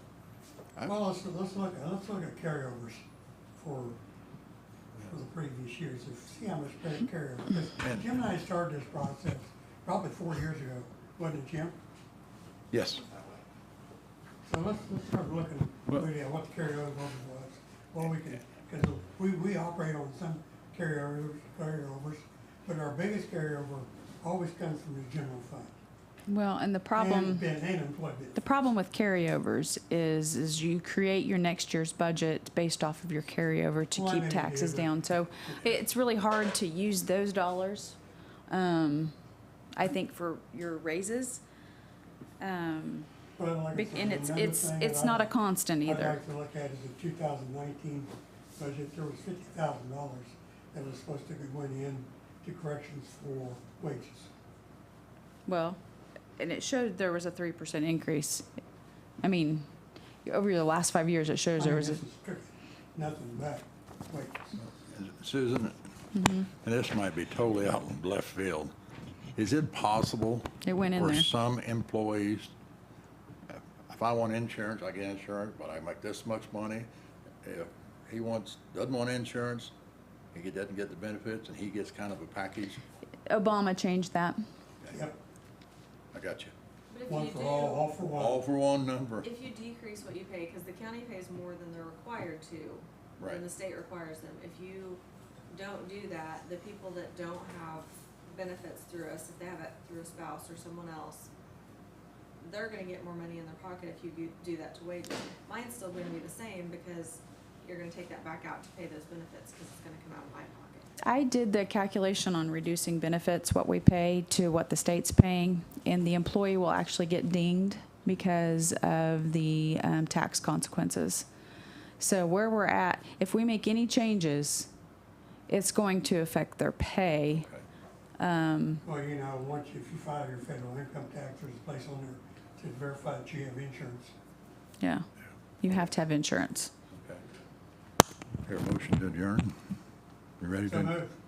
Well, let's, let's look, let's look at carryovers for, for the previous years, and see how much better carryover. 'Cause And- Jim and I started this process probably four years ago, wasn't it, Jim? Yes. So let's, let's start looking, Well- really at what the carryover was, what we can, because we, we operate on some carryovers, carryovers, but our biggest carryover always comes from the general fund. Well, and the And, problem, ben- and employment. the problem with carryovers is, is you create your next year's budget based off of your carryover to Well, I know keep you taxes do, but- down. So it's really hard to use those dollars, um, I think for your raises. Um, Well, like I bec- said, and it's, another it's, thing that it's I- not a constant I'd either. like to look at is the two thousand nineteen budget, there was fifty thousand dollars that was supposed to be went in to corrections for wages. Well, and it showed there was a three percent increase. I mean, over the last five years, it shows I there mean, was a, this is strictly Nothing but wages. Susan, Mm-hmm. and this might be totally out in left field, is it possible? It went in there. For some employees, if I want insurance, I get insurance, but I make this much money. If he wants, doesn't want insurance, he doesn't get the benefits, and he gets kind of a package. Obama changed that. Yep, I got you. But if one you for do, all, all for All one. for one number. if you decrease what you pay, because the county pays more than they're required to, Right. than the state requires them. If you don't do that, the people that don't have benefits through us, if they have it through a spouse or someone else, they're gonna get more money in their pocket if you do- do that to wages. Mine's still gonna be the same because you're gonna take that back out to pay those benefits because it's gonna come out of my pocket. I did the calculation on reducing benefits, what we pay to what the state's paying, and the employee will actually get dinged because of the um, tax consequences. So where we're at, if we make any changes, it's going to affect their pay. Okay. Well, you know, once you- if you file your federal income tax, there's a place on there to verify that you have insurance. Yeah. You have to have insurance. Okay. Here, motion to adjourn. You ready So to? move.